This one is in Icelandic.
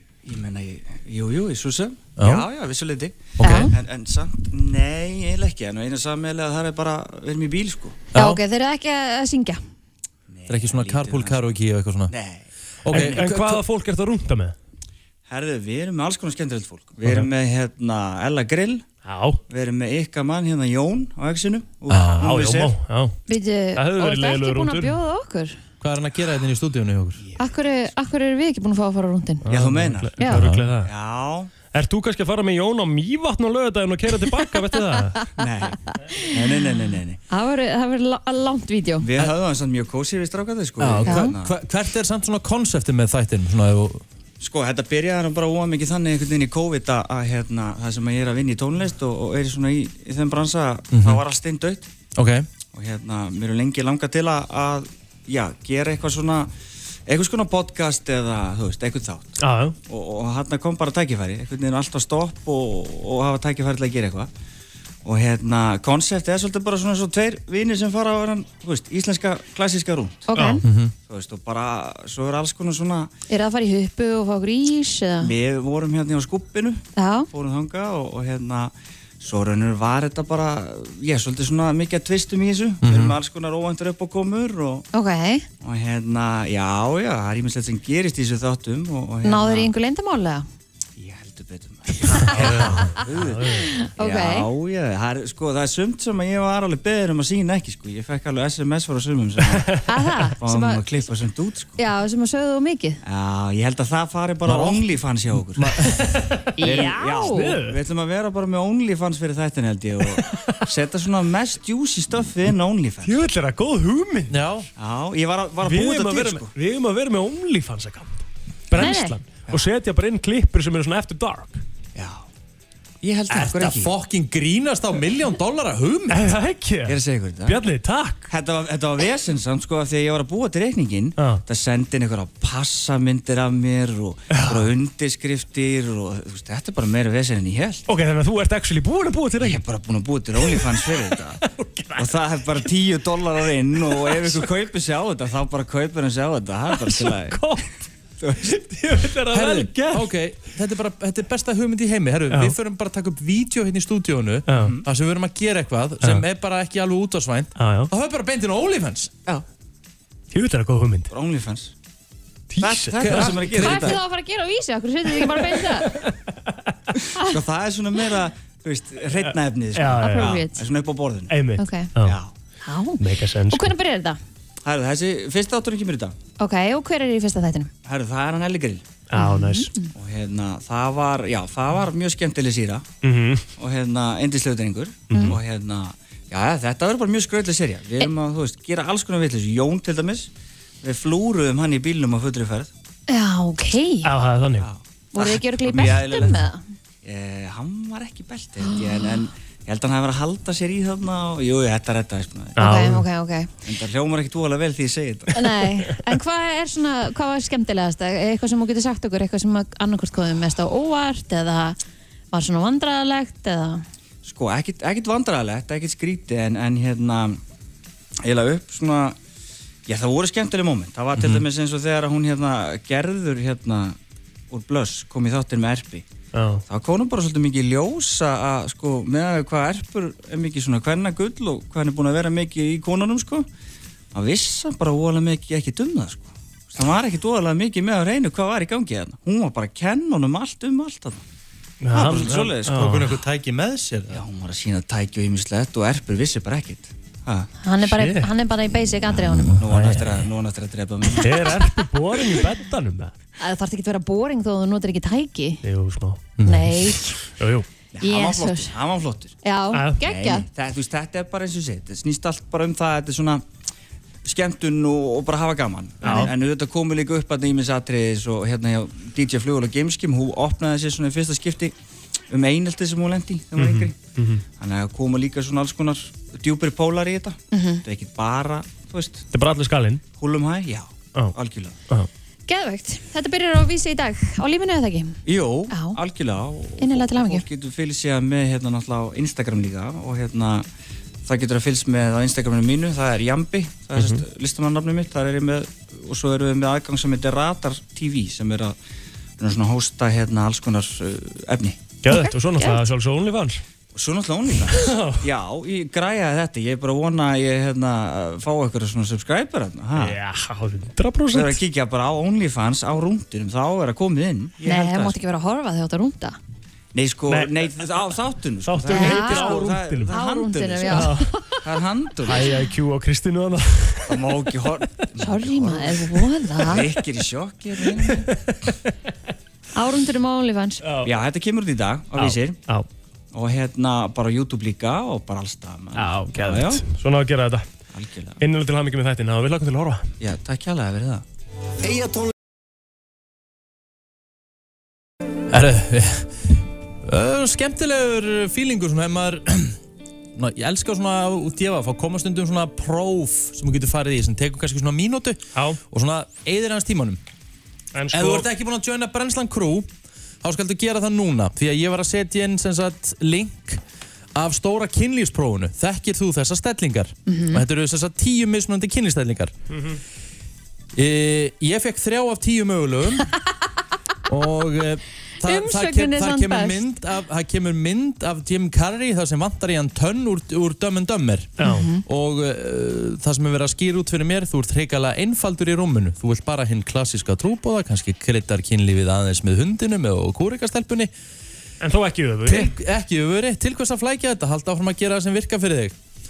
Ég menna, ég- jú, jú, í súsum. Já. Já, já, vissuleiti. Ok. Já. En, en samt, nei, eiginlega ekki. En einu sammelega, það er bara, við erum í bíl, sko. Já, ok, þeir eru ekki að að syngja Þetta er ekki svona lítið carpool aðeins. karaoke og eitthvað svona? Nei. Ok, En, en hva- hvaða fólk ert að rúnda með? Herðu, við erum með alls konar skemmtilegt fólk. Við erum með, hérna, Ella Grill. Já, Við erum með ykkar mann, hérna, Jón á exinu. já, já, já, já. Við, Það hefur verið og það er ekki leiðilegur búin að rúndur. bjóða okkur hvað er hann að gera þetta inn í stúdíunni hjá okkur? Akkur, akkur eru við ekki búin að fá að fara á rúndin? Já, þú meinar. Já. Það rugglaði það. Já, Ert þú kannski að fara með Jón á Mývatn á lögadaginn og kera tilbaka, veitu það? nei. Nei, nei, nei, nei, nei, nei. Það verður- það verður la- langt vídeo Við höfum það samt mjög kósi við strákaði, sko. Já, hva, Hérna. hva, hvert er samt svona konseptið með þættin? Svona, ef þú- Sko, þetta byrjaði nú bara óa mikið þannig einhvern veginn í COVID að, að hérna, það sem ég er að vinna í tónlist og, og er svona í, í þeim bransa, það var allt einn dött ok, og hérna, mér er lengi langað til að, að, já, gera eitthvað svona, eitthvað svona podcast eða, þú veist, eitthvað þátt Já, já. og, og hérna kom bara tækifæri, einhvern veginn alltaf stopp og, og hafa tækifæri til að gera eitthvað og hérna, konsept er svolítið bara svona svo tveir vinir sem fara á hann, þú veist, íslenska klassíska rúnd Ok. Já. þú veist, og bara, svo er alls konar svona Er það að fara í huppu og fá okkur ís eða? við vorum hérna á skuppinu Já, fórum þanga og, og hérna svo raunir var þetta bara ég er svolítið svona mikið að tvistum í þessu við erum með alls konar óvæntur upp og komur og, ok. og hérna, já, já það er ímislegt sem gerist í þessu þáttum og, og hérna, Náður í einhver leindamálega? ég heldur betur maður Ok. Já, já, það er, sko, það er sumt sem að ég var alveg beður um að sína ekki, sko ég fekk alveg SMS frá sumum sem að Að það? fáum Sem að að, klippa sumt út, sko já, sem að sögðu þú mikið? Já, ég held að það fari bara Maður- OnlyFans hjá okkur sko, Já. Sniðugt. Við ætlum að vera bara með OnlyFans fyrir þættin held ég og setja svona mest juicy stuffið inn á OnlyFans Jú, þetta er að góð hugmynd Já, Já, ég var að, var að Við búa eigum þetta að, til vera, sko með- við eigum að vera með OnlyFans account Brennslan Og setja bara inn klippur sem eru svona eftir dark Já, ég held það, Þetta hver ekki fokkin grínast á miljón dólar að hugmynd Er það ekki? Ég er að segja ykkur þetta Bjarni, takk Þetta var, þetta var vesensamt sko af því að ég var að búa til reikningin Já. Það sendi inn einhverja passamyndir af mér og, og undirskriftir og þú veist, þetta er bara meira vesen en ég held Ok, þannig að þú ert actually búin að búa til Ég reikn hef bara búin að búa til OnlyFans fyrir þetta og það er bara 10 dólarar inn og ef ykkur kaupir sér á þetta þá bara kaupir hann sér á þetta það er bara til að Gott, þú veist ég veit það er vel Herðu, gert ok, þetta er bara þetta er besta hugmynd í heimi Herru, Já. Við förum bara að taka upp vídeo hérna í stúdíónu Já. þar sem við erum að gera eitthvað sem er bara ekki alveg út á svænt Já, já. þá höfum við bara beintinn á OnlyFans Ég veit það er góð hugmynd Bara OnlyFans það, Tísa það er það sem er að gera Hvað er þetta það að fara að gera á vísi? Akkur setjum þið ekki bara beint það? sko, það er svona meira þú veist hreitna efnið sko. Já, já, já. það er Appropriate. svona upp á borðinu Einmitt Ok. Já. já Já. Mega sens Og hvernig byrjar þetta? Herru, þessi fyrsta átturinn kemur í dag Ok, og hver er í fyrsta þættinum? Herru, það er hann Elli Grill Já, næs Mm-hmm. og hérna, það var, já, það var mjög skemmtileg síra Mhm. og hérna, endislega drengur Mhm. og hérna, já, þetta verður bara mjög skröðlega sérja við erum að, þú veist, gera alls konar vitlis Jón til dæmis, við flúruðum hann í bílnum á fullri ferð Já, ok. Já, það er þannig Voru þið ekki örglega í Mjög beltum eðlilegt. með eh, hann var ekki belt held ég, en, en ég held að hann hafi verið að halda sér í þarna og jú, þetta er þetta, sko Ok, Já. ok, ok. en það hljómar ekki dúalega vel því ég segi þetta Nei, en hvað er svona, hvað var skemmtilegast? Eitthvað sem þú getur sagt okkur, eitthvað sem annarkvort komið mest á óvart eða var svona vandræðalegt eða... sko, ekkit, ekkit vandræðalegt, ekkit skrítið en, en hérna eiginlega upp svona já, það voru skemmtileg moment, það var til dæmis eins og þegar hún hérna gerður hérna úr blöss, kom í þáttir með erpi Já þá konum bara svolítið mikið í ljós að- að sko, með að við hvað erpur er mikið svona hvenna gull og hvað hann er búin að vera mikið í konunum sko, að vissa bara óalega mikið ekki dumna sko það var ekki dóðalega mikið með að reynu hvað var í gangi hérna, hún var bara að kenna honum allt um allt þarna. það var bara svolítið svoleiðis sko. Tók hún eitthvað tæki með sér Já, hún var að sína tæki og ýmislegt og erpur vissi bara ekkert. Ha, Hann er bara, Shit. hann er bara í basic andriðunum. nú var hann eftir að, nú var hann eftir að drepa mig. Er ertu borin í beddanum? eða? Það þarf ekki að vera boring þó að þú notir ekki tæki. Jú, smá Mm. Nei, Jú, jú Hann var Jesus. flottur, hann var flottur. já, Ah. geggjað. Nei, það, þú veist, þetta er bara eins og sétt, þetta snýst allt bara um það, þetta er svona skemmtun og, og bara hafa gaman. En, en auðvitað komu líka upp að nýmis atriðis og hérna hjá DJ Flugul og Gameskim, hún opnaði sér svona í fyrsta skipti um einelti sem hún lendi í þegar hún var yngri. Þannig að koma líka svona alls konar djúpir pólar í þetta. Þetta er ekki bara, þú veist, Þetta er bara allir skalinn húlum hæ, já, Já. algjörlega. Já. Geðvögt. Þetta byrjar á vísi í dag. Á lífinu eða ekki? Jú, Já. algjörlega og- Innilega til og hamingju. Fólk getur fylgst sér með hérna náttúrulega á Instagram líka og hérna það getur að fylgst með á Instagraminu mínu, það er Jambi það er mm -hmm. listamannafnum mitt, þar er ég með og svo erum við með aðgang sem heitir Radar TV sem er að við erum svona að hósta hérna alls konar uh, efni Gjöðvægt, og svo náttúrulega sjálfsög OnlyFans og svo náttúrulega ónlífans Já, ég græjaði þetta, ég er bara að vona að ég hérna fá eitthvað svona subscriber hérna, ha? Já, Þú verður 100% að kíkja bara á OnlyFans á rúndinum, þá er að komið inn Ég Nei, held það að- mátt ekki vera að horfa þegar þú átt að rúnda. Nei, sko, Nei. nei, á þáttunum sko. Þátturinn Það heitir Á sko, það- rúndinum. það Á er handunum, rúndinum, sko. já. Það er handunum IIQ á Kristínu hana Það má ekki horfa Sorry maður, voða. Rikki er í sjokki hérna inni. Árundurum á OnlyFans. Já, þetta kemur út í dag á vísir Já, Og hérna bara á YouTube líka og bara allstað já, Já, gjöðvægt Svona á að gera þetta algjörlega Innilega til hamingi með þættina og við lakum til að horfa Já, takk hjálega fyrir það Herru, uh, skemmtilegur feelingur svona ef maður Ná, ég elska svona út í að fá koma stundum svona próf sem þú getur farið í sem tekur kannski svona mínútu Já. og svona eyðir hans tímanum En Ef þú sko, ert ekki búin að joina Brennslan Crew þá skaldu gera það núna því að ég var að setja inn sem sagt link af stóra kynlýfsprófunu þekkir þú þessar stellingar Mhm. og þetta eru þessar tíu mismunandi kynlýfstellingar e, ég fekk þrjá af tíu mögulegum og e, það, það, Umsögnin er það, samt kemur best. mynd af, það kemur mynd af Jim Carrey þar sem vantar í hann tönn úr, úr dömmen dömmer Mhm. Já. og e, það sem er verið að skýra út fyrir mér þú ert hreikalega einfaldur í rúminu þú vilt bara hinn klassíska trúbóða kannski kryddar kynlífið aðeins með hundinum og kúrikastelpunni En þó ekki öfuri til, Ekki öfuri, til hvers að flækja þetta Halda áfram að gera það sem virka fyrir þig